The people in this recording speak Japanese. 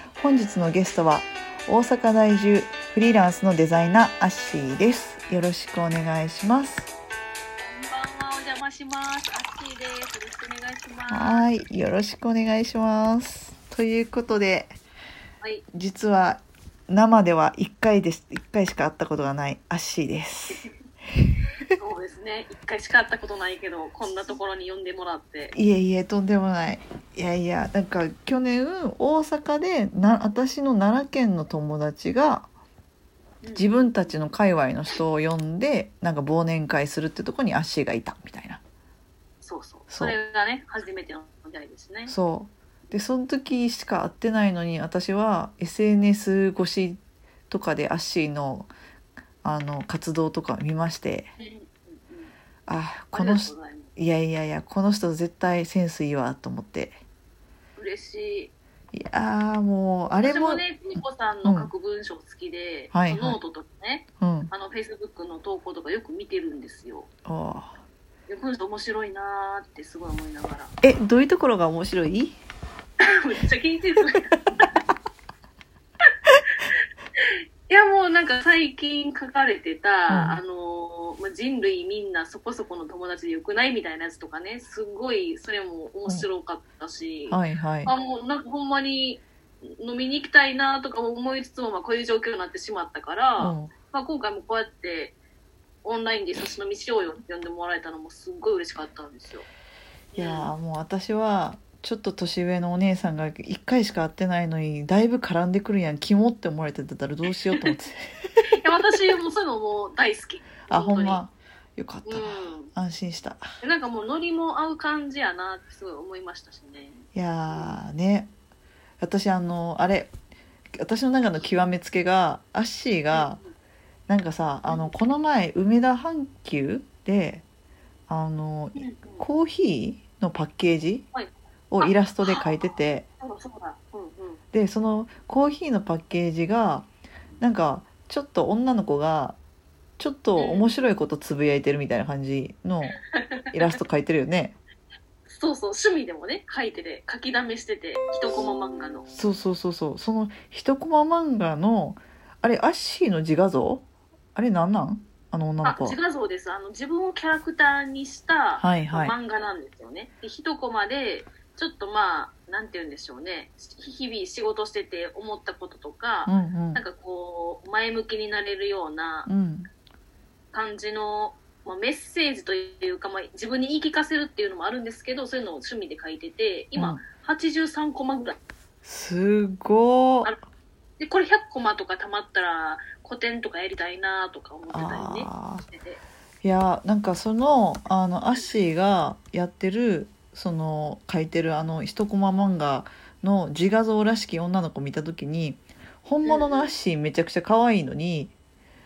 本日のゲストは大阪在住フリーランスのデザイナーアッシーですよろしくお願いしますこんばんは、お邪魔します。アッキーです。よろしくお願いします。ははいよろしくお願いしますということでい、実は生では1回です1回しか会ったことがないアッシーですそうですね。一回しか会ったことないけど、こんなところに呼んでもらって。いえいえとんでもないいやいやなんか去年大阪でな私の奈良県の友達がうん自分たちの界隈の人を呼んでなんか忘年会するってとこにアッシーがいたみたいなそうそう。そうそれがね、初めての出会いですね。そうでその時しか会ってないのに私は SNS 越しとかでアッシーのあの活動とか見ましてうんうんうんああこりがのとう人ございまいやいやいやこの人絶対センスいいわと思ってす。嬉しい。いやーもうあれ私ももね、ピーコさんの書く文章好きで、はいはいノートとかね、うんあの、フェイスブックの投稿とかよく見てるんですよ。おーでこの人面白いなーってすごい思いながら。えどういうところが面白いめっちゃ緊張する。いやもうなんか最近書かれてた、あのーまあ人類みんなそこそこの友達でよくないみたいなやつとかねすごいそれも面白かったし、はいはいあもうなんかほんまに飲みに行きたいなとか思いつつも、まあ、こういう状況になってしまったから、うんまあ、今回もこうやってオンラインで差し飲みしようよって呼んでもらえたのもすっごい嬉しかったんですよ。いやーもう私はちょっと年上のお姉さんが1回しか会ってないのにだいぶ絡んでくるやんキモって思われてたらどうしようと 思っていや私もそういうのもう大好き。あほ本当んにまよかった、う安心したん、なんかもうノリも合う感じやなってすごい思いましたしね。いやーね私あのあれ私の中の極めつけがアッシーがなんかさあのこの前梅田阪急であのうん、うんコーヒーのパッケージはいをイラストで描いててそうそうだ、うんうん、でそのコーヒーのパッケージがなんかちょっと女の子がちょっと面白いことつぶやいてるみたいな感じのイラスト描いてるよねそうそう趣味でもね書いてて書きだめしてて一コマ漫画のそうそうそうそうその一コマ漫画のあれアッシーの自画像あれなんなんあの女のあ子自画像ですあの自分をキャラクターにしたはいはい漫画なんですよね、で一コマでちょっとまあなんて言うんでしょうね日々仕事してて思ったこととか、うんうんなんかこう前向きになれるようなうん感じの、まあ、メッセージというか、まあ、自分に言い聞かせるっていうのもあるんですけどそういうのを趣味で書いてて今、うん83コマぐらいすごーあでこれ100コマとかたまったら古典とかやりたいなとか思ってたりねあーしてていやなんかそのあのアッシーがやってるその描いてるあの一コマ漫画の自画像らしき女の子見た時に本物のアッシーめちゃくちゃ可愛いのに